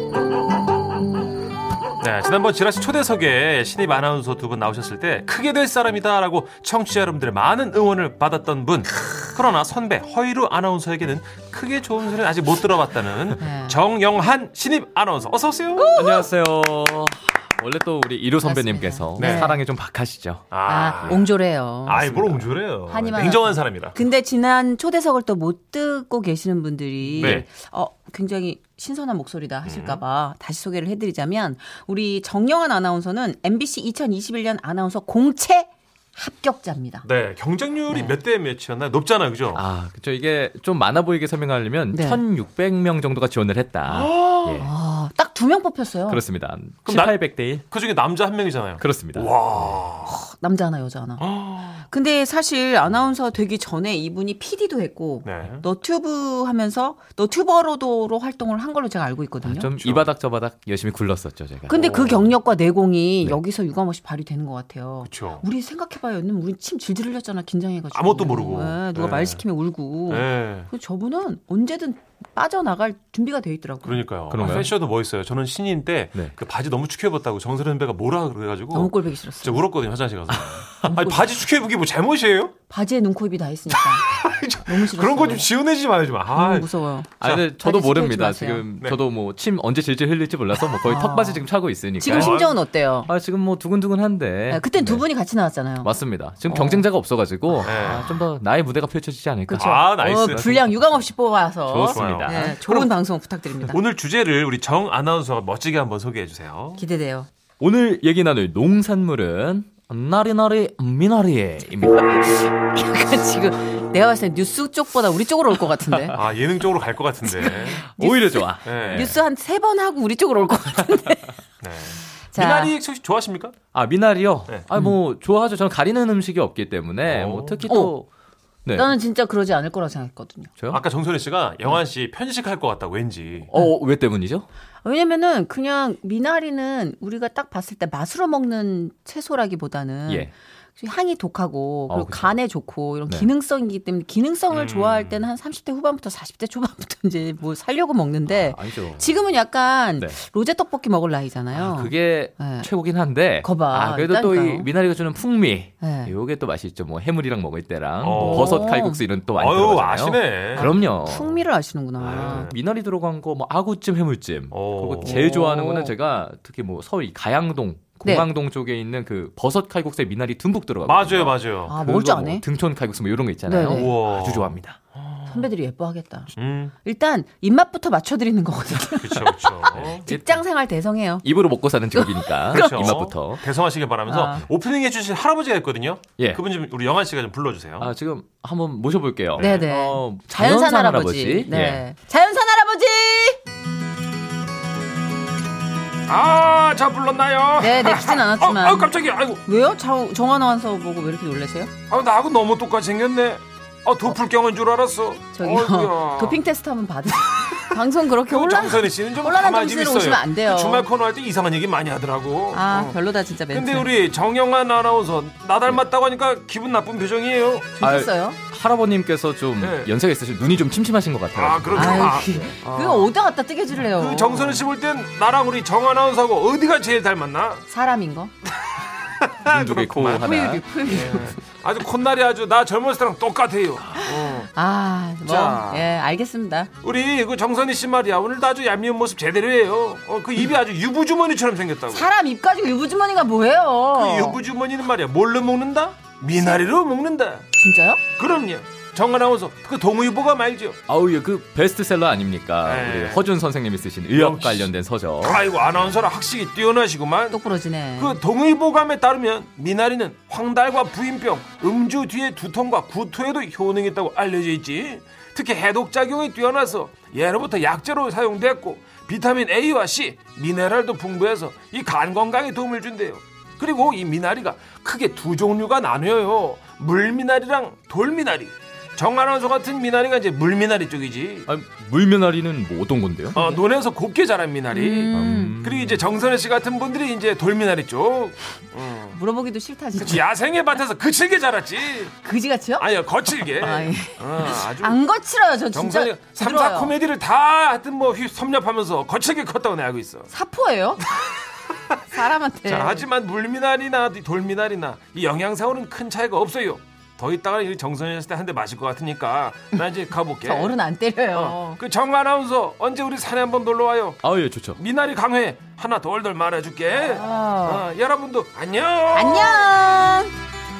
네, 지난번 지라시 초대석에 신입 아나운서 두 분 나오셨을 때 크게 될 사람이다라고 청취자 여러분들의 많은 응원을 받았던 분. 그러나 선배 허이루 아나운서에게는 크게 좋은 소리는 아직 못 들어봤다는 정영한 신입 아나운서 어서 오세요. 안녕하세요. 원래 또 우리 이호 선배님께서 네. 사랑에 좀 박하시죠. 아, 옹졸해요 예. 아이 뭘 옹졸해요. 한이만 냉정한 사람이라. 근데 지난 초대석을 또 못 듣고 계시는 분들이 네. 어, 굉장히 신선한 목소리다 하실까봐 다시 소개를 해드리자면 우리 정영환 아나운서는 MBC 2021년 아나운서 공채 합격자입니다. 네, 경쟁률이 네. 몇 대 몇이었나요? 높잖아요, 그죠? 아, 그쵸. 이게 좀 많아 보이게 설명하려면 네. 1,600명 정도가 지원을 했다. 예. 아, 딱 두 명 뽑혔어요. 그렇습니다. 그럼 나- 7,800대 1. 그 중에 남자 한 명이잖아요. 그렇습니다. 와. 남자 하나 여자 하나. 근데 사실 아나운서 되기 전에 이분이 PD도 했고 네. 너튜브 하면서 너튜버로도 활동을 한 걸로 제가 알고 있거든요. 좀 이 바닥 저 바닥 열심히 굴렀었죠, 제가. 근데 오. 그렇죠. 그 경력과 내공이 여기서 유감없이 발휘되는 것 같아요. 그렇죠. 우리 생각해봐요. 얘는 우리 침 질질 흘렸잖아. 긴장해가지고. 아무것도 모르고. 네, 누가 네. 말 시키면 울고. 네. 그 저분은 언제든 빠져나갈 준비가 돼 있더라고요. 그러니까요. 그런가요? 아, 패션도 뭐 있어요. 저는 신인 때 그 네. 바지 너무 축해 입었다고 정선배 배가 뭐라 그래가지고 너무 꼴보기 싫었어. 진짜 울었거든요 화장실 가서. 아니 바지 축해 입은 게뭐 잘못이에요? 바지에 눈, 코, 입이 다 있으니까. 너무 그렇죠. 싫었어. 그런 거 좀 지어내지 마요 좀. 아, 너무 무서워요. 아, 근데 저도 다시 모릅니다. 시켜주지 마세요. 지금 네. 저도 뭐 침 언제 질질 흘릴지 몰라서 뭐 거의 아. 턱받이 지금 차고 있으니까. 지금 심정은 어때요? 아, 지금 뭐 두근두근한데. 예. 네, 그땐 두 네. 분이 같이 나왔잖아요. 맞습니다. 지금 어. 경쟁자가 없어가지고 아, 네. 좀 더 나의 무대가 펼쳐지지 않을까. 그렇죠. 아, 나이스. 분량 유감없이 뽑아서 좋습니다. 네, 좋은 방송 부탁드립니다. 오늘 주제를 우리 정 아나운서가 멋지게 한번 소개해 주세요. 기대돼요. 오늘 얘기 나눌 농산물은 나리나리 미나리입니다. 약간 그러니까 지금 내가 봤을 때 뉴스 쪽보다 우리 쪽으로 올 것 같은데. 아 예능 쪽으로 갈 것 같은데. 네. 오히려 좋아. 네. 뉴스 한 세 번 하고 우리 쪽으로 올 것 같은데. 네. 자. 미나리 혹시 좋아하십니까? 아 미나리요. 네. 아 뭐 좋아하죠. 저는 가리는 음식이 없기 때문에 오. 뭐 특히 또 네. 나는 진짜 그러지 않을 거라 생각했거든요. 저요? 네. 아까 정선혜 씨가 영환 씨 편식할 것 같다 왠지. 어 왜 때문이죠? 왜냐면은 그냥 미나리는 우리가 딱 봤을 때 맛으로 먹는 채소라기보다는 예. 향이 독하고 어, 그리고 그쵸. 간에 좋고 이런 네. 기능성이기 때문에 기능성을 음. 좋아할 때는 한 30대 후반부터 40대 초반부터 이제 뭐 살려고 먹는데 아니죠. 지금은 약간 네. 로제 떡볶이 먹을 나이잖아요. 그게 네. 최고긴 한데. 거봐, 아, 그래도 또 이 있다니까요. 미나리가 주는 풍미. 네. 요게 또 맛이 있죠. 뭐 해물이랑 먹을 때랑 어. 뭐 버섯 칼국수 이런 또 많이 아유 들어가잖아요. 아시네. 그럼요. 풍미를 아시는구나. 미나리 들어간 거 뭐 아구찜 해물찜 오. 그리고 제일 좋아하는 오. 거는 제가 특히 뭐 서울 가양동 네. 공항동 쪽에 있는 그 버섯 칼국수에 미나리 듬뿍 들어가 맞아요 맞아요. 아, 먹을 줄 아네. 등촌 칼국수 뭐 이런 거 있잖아요 네네. 우와. 아주 좋아합니다 선배들이 예뻐하겠다. 음 일단 입맛부터 맞춰드리는 거거든요. 그렇죠 그렇죠. 어, 네. 직장 생활 대성해요. 입으로 먹고 사는 아, 직업이니까 그렇죠. 입맛부터 대성하시길 바라면서 아. 오프닝 해주신 할아버지가 있거든요. 예. 그분 좀 우리 영환 씨가 좀 불러주세요. 아 지금 한번 모셔볼게요 네네. 어, 자연산 할아버지. 예. 네. 자연산 할아버지! 아, 저 불렀나요? 네, 네, 기진 않았지만. 아, 아, 깜짝이야. 아이고, 왜요? 정, 정한 아나운서 보고 왜 이렇게 놀라세요? 아, 나하고 너무 똑같이 생겼네. 아, 도플경인 줄 알았어. 저기요. 어이구야. 도핑 테스트 한번 받으세요. 방송 그렇게 그 올라 정선희 씨는 좀 혼란한 가만히 좀 정신으로 있어요. 오시면 안 돼요. 그 주말 코너 할 때 이상한 얘기 많이 하더라고. 아, 어. 별로다, 진짜 멘트. 근데 우리 정영환 아나운서 나 예. 닮았다고 하니까 기분 나쁜 표정이에요. 좋겠어요? 아, 할아버님께서 좀 네. 연세가 있으신 눈이 좀 침침하신 것 같아요. 아, 그렇죠. 아, 아유, 그- 그거 어디다 갖다 뜨개질을 해요. 그 정선희 씨 볼 땐 나랑 우리 정 아나운서하고 어디가 제일 닮았나? 사람인 거? 눈두개 코 그렇구만. 하나. 포유류, 포유류. 아주 콧날이 아주 나 젊었을 때랑 똑같아요. 어. 아, 뭐, 자. 예, 알겠습니다. 우리 그 정선희 씨 말이야 오늘도 아주 얄미운 모습 제대로예요. 어, 그 입이 아주 유부주머니처럼 생겼다고. 사람 입 가지고 유부주머니가 뭐예요? 그 유부주머니는 말이야 뭘로 먹는다? 미나리로 먹는다. 진짜요? 그럼요. 정 아나운서 그 동의보감 알죠? 아우 예, 그 베스트셀러 아닙니까? 네. 우리 허준 선생님이 쓰신 의학 역시. 관련된 서적. 아이고 아나운서라 확실히 뛰어나시구만. 똑부러지네. 그 동의보감에 따르면 미나리는 황달과 부인병, 음주 뒤의 두통과 구토에도 효능이 있다고 알려져 있지. 특히 해독 작용이 뛰어나서 예로부터 약재로 사용됐고 비타민 A와 C, 미네랄도 풍부해서 이 간 건강에 도움을 준대요. 그리고 이 미나리가 크게 두 종류가 나뉘어요. 물미나리랑 돌미나리. 정아나운서 같은 미나리가 이제 물미나리 쪽이지. 아, 물면아리는 뭐 어떤 건데요? 어, 논에서 곱게 자란 미나리. 음, 그리고 이제 정선혜 씨 같은 분들이 이제 돌미나리 쪽. 음. 물어보기도 싫다, 그치, 진짜. 야생의 밭에서 그칠게 자랐지. 그지같이요? 아니야 거칠게. 아, 예. 어, 아주 안 거칠어요, 저 진짜. 정선이 삼사 부드러워요. 코미디를 다 하여튼 뭐 휘- 섭렵하면서 거칠게 컸다고 내가 알고 있어. 사포예요? 사람한테. 자, 하지만 물미나리나 이 돌미나리나 이 영양상으로는 큰 차이가 없어요. 더 있다가 이 정선혜 씨한테 한 대 맞을 것 같으니까 나 이제 가볼게. 저 어른 안 때려요. 어, 그 정아나운서 언제 우리 산에 한번 놀러 와요. 아우 예 좋죠. 미나리 강회 하나 돌돌 말아줄게. 아. 어, 여러분도 안녕. 안녕.